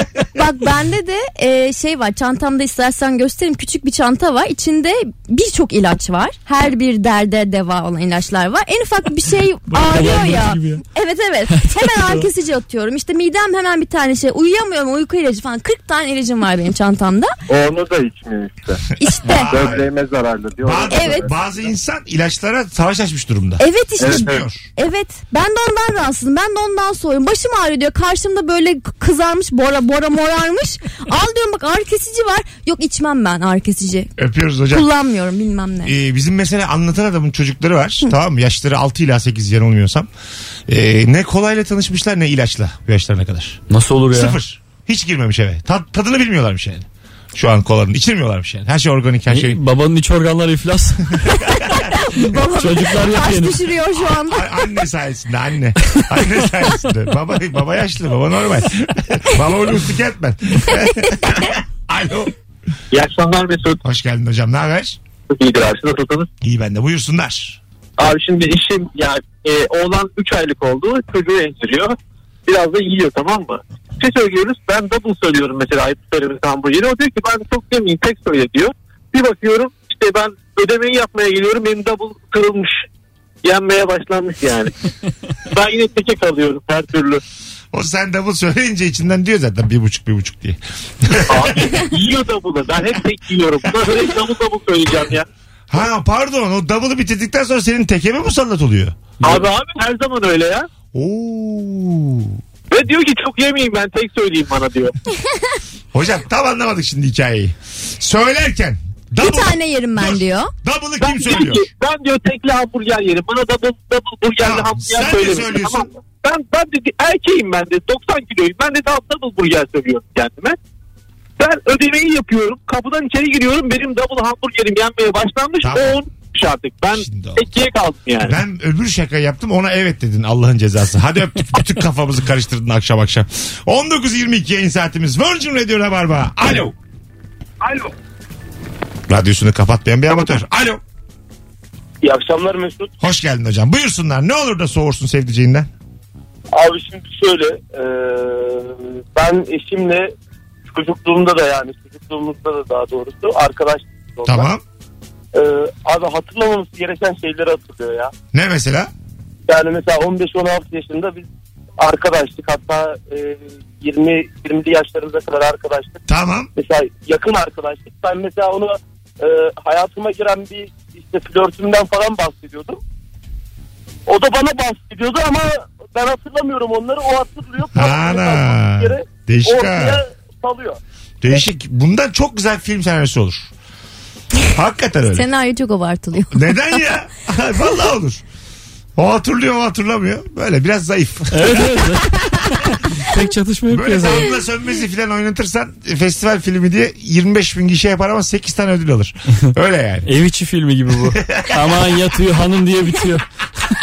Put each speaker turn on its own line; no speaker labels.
Bak bende de e, şey var çantamda istersen göstereyim küçük bir çanta var. İçinde birçok ilaç var. Her bir derde deva olan ilaçlar var. En ufak bir şey ağrıyor
kalan
ya.
ilaç gibi ya.
Evet evet. Hemen ağrı kesici atıyorum. İşte midem hemen bir tane şey. Uyuyamıyorum uyku ilacı falan. 40 tane ilacım var benim çantamda.
Onu da içmiyor işte.
İşte.
Vay.
Böbreğime zararlı diyor.
Bazı,
Evet.
bazı insan ilaçlara savaş açmış durumda.
Evet işte
Evet, evet.
Diyor.
Evet ben de ondan rahatsızım ben de ondan soğuyorum başım ağrıyor diyor karşımda böyle kızarmış bora bora morarmış al diyorum bak ağrı kesici var yok içmem ben ağrı kesici
Öpüyoruz hocam.
kullanmıyorum bilmem ne
Ee, bizim mesela anlatan adamın çocukları var. Tamam mı? Yaşları 6 ila 8 yanılmıyorsam. Ee, ne kolayla tanışmışlar ne ilaçla bu yaşlarına kadar.
Nasıl olur ya?
Sıfır. Hiç girmemiş eve. Ta- tadını bilmiyorlarmış yani. Şu an kolanın. İçirmiyorlarmış yani. Her şey organik her şey.
E, Babanın iç organları iflas.
Babam
Çocuklar yok
taş
henüz.
düşürüyor şu anda
A- anne sayesinde anne. Anne sayesinde. Baba, baba yaşlı baba normal. baba onu tüketmez. Alo.
İyi akşamlar Mesut.
Hoş geldin hocam. Ne haber?
Çok iyidir abi. Siz nasılsınız?
İyi ben de. Buyursunlar.
Abi şimdi işim yani e, oğlan 3 aylık oldu çocuğu emziriyor. Biraz da yiyor tamam mı? Bir şey söylüyoruz ben double söylüyorum mesela ayıp söylüyorum hamburgeri. O diyor ki ben çok yemeyin tek söyle diyor. Bir bakıyorum işte ben ödemeyi yapmaya geliyorum benim double kırılmış. Yenmeye başlanmış yani. ben yine teke kalıyorum her türlü.
O sen de bu söyleyince içinden diyor zaten bir buçuk bir buçuk diye.
Abi yiyor double'ı ben hep tek yiyorum. Buna böyle double double söyleyeceğim ya.
Ha pardon o double'ı bitirdikten sonra senin teke mi musallat oluyor?
Abi abi her zaman öyle ya.
Oo.
Ve diyor ki çok yemeyeyim ben tek söyleyeyim bana diyor.
Hocam tam anlamadık şimdi hikayeyi. Söylerken double,
bir tane yerim ben
Dur.
diyor
double'ı
Ben
kim
diyor
söylüyor?
ki, ben diyor tekli hamburger yerim. Bana da double, double burgerli
Tamam, sen de
hamburger söylemiş.
söylüyorsun.
Tamam. mı? Ben, ben de erkeğim ben de 90 kiloyum. Ben de double, double burger söylüyorum kendime. Ben ödemeyi yapıyorum. Kapıdan içeri giriyorum. Benim double hamburgerim yenmeye başlanmış.
Tamam.
O olmuş artık. Ben
Şimdi oldu.
tekiye kaldım yani.
Ben öbür şaka yaptım ona evet dedin Allah'ın cezası. Hadi öptük bütün kafamızı karıştırdın akşam akşam. 19.22 yayın saatimiz Virgin Radio Rabarba. Alo.
Alo.
Radyosunu kapatmayan bir amatör. Alo.
İyi akşamlar Mesut.
Hoş geldin hocam. Buyursunlar ne olur da soğursun sevdiceğinden.
Abi şimdi şöyle e, ben eşimle çocukluğumda da yani çocukluğumuzda da daha doğrusu arkadaş
Tamam.
E, abi hatırlamamız gereken şeyleri hatırlıyor ya.
Ne mesela?
Yani mesela 15-16 yaşında biz arkadaştık hatta e, 20 20'li yaşlarımıza kadar arkadaştık.
Tamam.
Mesela yakın arkadaşlık. Ben mesela onu e, hayatıma giren bir işte flörtümden falan bahsediyordum. O da bana bahsediyordu ama ben hatırlamıyorum onları. O hatırlıyor.
Ana. Değişik ha.
Ortaya salıyor.
Değişik. Bundan çok güzel film senaryosu olur. Hakikaten öyle.
Senaryo çok abartılıyor.
Neden ya? Vallahi olur. O hatırlıyor o hatırlamıyor. Böyle biraz zayıf.
Evet evet. Pek çatışma yok
Böyle
ya zaten.
damla sönmezi falan oynatırsan e, festival filmi diye 25 bin gişe yapar ama 8 tane ödül alır. Öyle yani.
Ev içi filmi gibi bu. Aman yatıyor hanım diye bitiyor.